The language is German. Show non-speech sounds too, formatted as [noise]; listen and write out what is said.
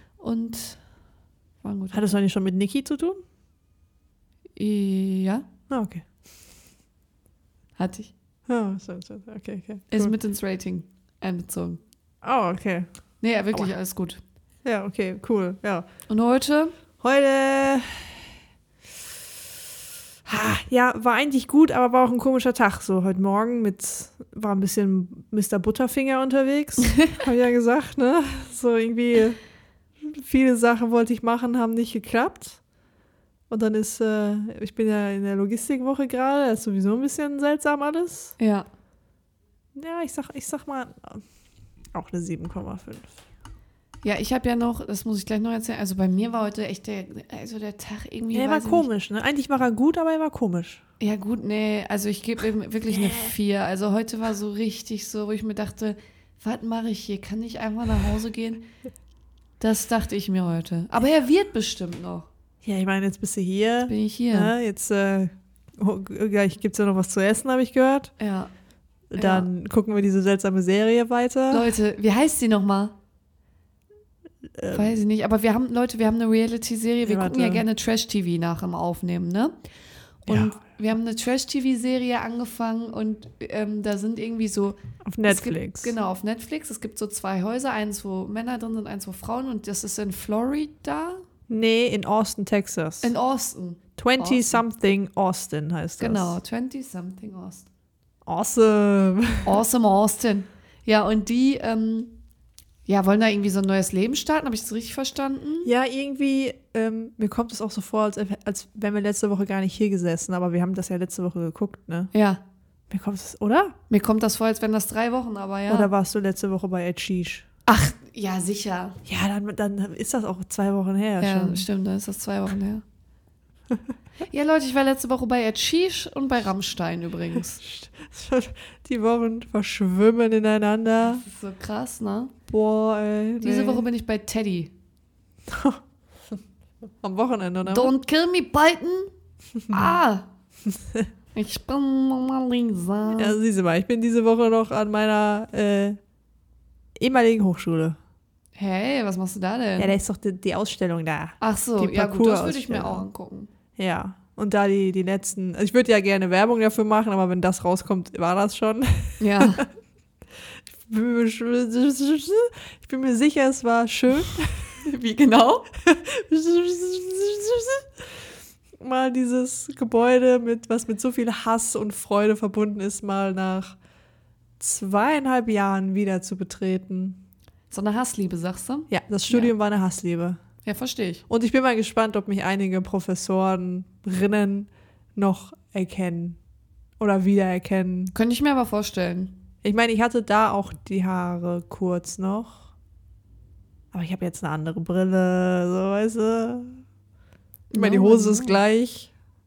Und war gut. Hattest du eigentlich schon mit Niki zu tun? Ja, Ah, okay. hatte ich. Ja, so, so, so, okay, okay. Ist cool. mit ins Rating einbezogen. oh, okay. Nee, ja, wirklich alles gut. Ja, okay, cool. Ja. Und heute? Heute. Ha, ja, war eigentlich gut, aber war auch ein komischer Tag. So, heute Morgen mit, war ein bisschen Mr. Butterfinger [laughs] unterwegs, habe ich ja gesagt, ne? So irgendwie viele Sachen wollte ich machen, haben nicht geklappt. Und dann ist, äh, ich bin ja in der Logistikwoche gerade, das ist sowieso ein bisschen seltsam alles. Ja. Ja, ich sag, ich sag mal, äh, auch eine 7,5. Ja, ich habe ja noch, das muss ich gleich noch erzählen, also bei mir war heute echt der, also der Tag irgendwie. Ja, er war weiß ich komisch, ne? Eigentlich war er gut, aber er war komisch. Nicht. Ja, gut, nee, also ich gebe ihm wirklich eine 4. Also heute war so richtig so, wo ich mir dachte, was mache ich hier? Kann ich einfach nach Hause gehen? Das dachte ich mir heute. Aber er wird bestimmt noch. Ja, ich meine, jetzt bist du hier. Bin ich hier. Ne? Jetzt äh, oh, gleich gibt es ja noch was zu essen, habe ich gehört. Ja. Dann gucken wir diese seltsame Serie weiter. Leute, wie heißt sie nochmal? Ähm. Weiß ich nicht, aber wir haben, Leute, wir haben eine Reality-Serie. Wir Ja, gucken ja warte. gerne Trash-TV nach im Aufnehmen, ne? Und Ja. wir haben eine Trash-TV-Serie angefangen und ähm, da sind irgendwie so. Auf Es Netflix. gibt, genau, auf Netflix. Es gibt so zwei Häuser, eins, wo Männer drin sind, eins, wo Frauen und das ist in Florida? Nee, in Austin, Texas. In Austin. 20-something Austin heißt das. Genau, 20-something Austin. Awesome. [laughs] Awesome Austin. Ja, und die ähm, ja, wollen da irgendwie so ein neues Leben starten. Habe ich das richtig verstanden? Ja, irgendwie, ähm, mir kommt es auch so vor, als, als wären wir letzte Woche gar nicht hier gesessen, aber wir haben das ja letzte Woche geguckt, ne? Ja. Mir kommt es, oder? Mir kommt das vor, als wären das drei Wochen, aber ja. Oder warst du letzte Woche bei Ed Sheesh? Ach, ja, sicher. Ja, dann, dann ist das auch zwei Wochen her Ja, schon. [laughs] stimmt, dann ist das zwei Wochen her. Ja, Leute, ich war letzte Woche bei Achish und bei Rammstein übrigens. [laughs] Die Wochen verschwimmen ineinander. Das ist so krass, ne? Boah, ey. Nee. Diese Woche bin ich bei Teddy. Am Wochenende, ne? Don't kill [laughs] me, Python! Ah! Ich bin Mona Lisa. Ja, siehst du mal, ich bin diese Woche noch an meiner äh, ehemaligen Hochschule. Hey, was machst du da Ja, denn? da ist doch die, die Ausstellung da. Ach so, die ja gut, das würde ich Parcours-Ausstellung. mir auch angucken. [laughs] Ja. Und da die, die letzten, also ich würde ja gerne Werbung dafür machen, aber wenn das rauskommt, war das schon. [laughs] Ja. Ich bin mir sch- ich bin mir sicher, es war schön. Wie genau? mal dieses Gebäude, mit, was mit so viel Hass und Freude verbunden ist, mal nach zweieinhalb Jahren wieder zu betreten. So eine Hassliebe, sagst du? Ja, das Studium war eine Hassliebe. Ja, verstehe ich. Und ich bin mal gespannt, ob mich einige Professoreninnen noch erkennen oder wiedererkennen. Könnte ich mir aber vorstellen. Ich meine, ich hatte da auch die Haare kurz noch. Aber ich habe jetzt eine andere Brille, so weißt du. Ich meine, die No, Hose ist no. gleich.